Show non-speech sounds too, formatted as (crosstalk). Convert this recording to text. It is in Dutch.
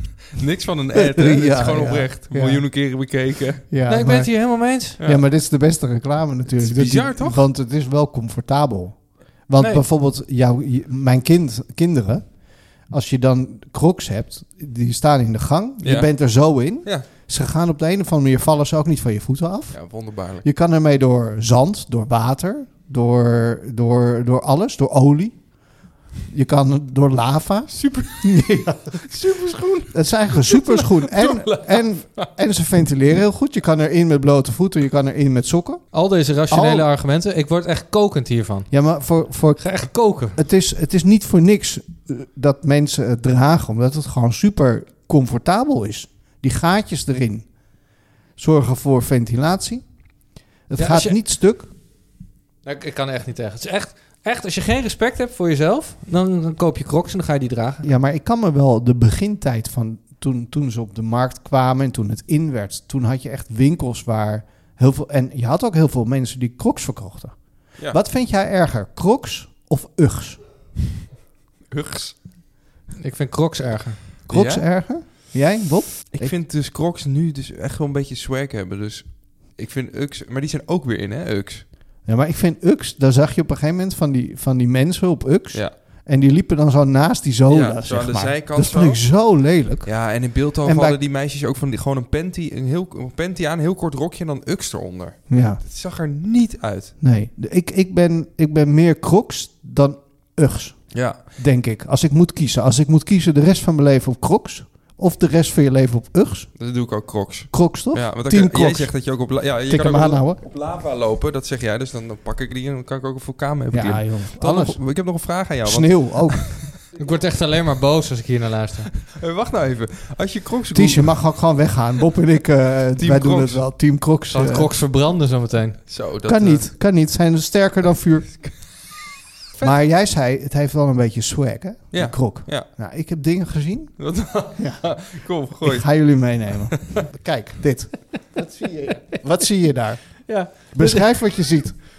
Niks van (laughs) een ad, hè? Het is Ja, gewoon ja, oprecht. ja. Miljoenen keren bekeken. Ja, nee, ik ben het hier helemaal mee eens. ja. maar dit is de beste reclame natuurlijk. Het is bizar, Dat toch? Want het is wel comfortabel. Want Nee. bijvoorbeeld jouw, je- mijn kind, kinderen, als je dan Crocs hebt, die staan in de gang. Ja. Je bent er zo in. Ja. Ze gaan op de een of andere manier vallen ze ook niet van je voeten (laughs) af. Ja, wonderbaarlijk. Je kan ermee door zand, door water, door, door, door alles, door olie. Je kan door lava. (laughs) Super. (laughs) Superschoen. Het zijn eigen superschoen. En, en, en ze ventileren heel goed. Je kan erin met blote voeten, je kan erin met sokken. Al deze rationele Al- argumenten, ik word echt kokend hiervan. Ja, maar voor, voor, Ik ga echt koken. het, is, het is niet voor niks eh, dat mensen het dragen, omdat het gewoon super comfortabel is. Die gaatjes erin zorgen voor ventilatie. Het Ja, als gaat je- niet stuk. Nou, Ik, ik kan er echt niet tegen. Het is echt, echt, als je geen respect hebt voor jezelf, dan, dan koop je crocs en dan ga je die dragen. Ja, maar ik kan me wel de begintijd van toen, toen ze op de markt kwamen en toen het in werd. Toen had je echt winkels waar heel veel... En je had ook heel veel mensen die crocs verkochten. Ja. Wat vind jij erger, crocs of Uggs? Hugs. Ik vind crocs erger. Crocs Ja? erger? Jij, Bob? Ik vind dus Crocs nu dus echt wel een beetje swag hebben. Dus ik vind Ux... Maar die zijn ook weer in, hè, Ux? Ja, maar ik vind Uggs, daar zag je op een gegeven moment van die, van die mensen op Uggs. Ja. En die liepen dan zo naast die zolen, Ja, zo zeg aan de maar. zijkant Dat vond zo. ik zo lelijk. Ja, en in Beeldhoven En bij- hadden die meisjes ook van die, gewoon een panty, een heel een panty aan, een heel kort rokje en dan Ux eronder. Ja. Het zag er niet uit. Nee, de- ik, ik, ben, ik ben meer crocs dan Uggs. Ja. denk ik. Als ik moet kiezen. Als ik moet kiezen de rest van mijn leven op Crocs. Of de rest van je leven op Uggs. Dat doe ik ook Crocs. Crocs toch? Ja, want dan Team kan- jij Crocs. zegt dat je ook op, la- ja, je Tik kan hem nou, ook op, aanhouden. op lava lopen, dat zeg jij. Dus dan, dan pak ik die en dan kan ik ook een vulkaan mee bekleden. Ja, joh. Dan Alles. nog- ik heb nog een vraag aan jou. want- Sneeuw Oh, ook. (laughs) Ik word echt alleen maar boos als ik hier naar luister. Hey, wacht nou even. Als je crocs Ties, je googelt- mag ook gewoon weggaan. Bob en ik, eh, wij doen Crocs. het wel. Team Crocs. Zal het eh, crocs verbranden zometeen? Zo, dat, kan eh, niet, kan niet. Zijn ze sterker dan (laughs) vuur. maar jij zei, het heeft wel een beetje swag, hè? Ja. Die Croc. Ja. Nou, ik heb dingen gezien. Wat- Ja. Kom, gooi. Ik ga jullie (laughs) meenemen. Kijk, dit. Wat zie je, Wat zie je daar? Ja. Beschrijf wat je ziet.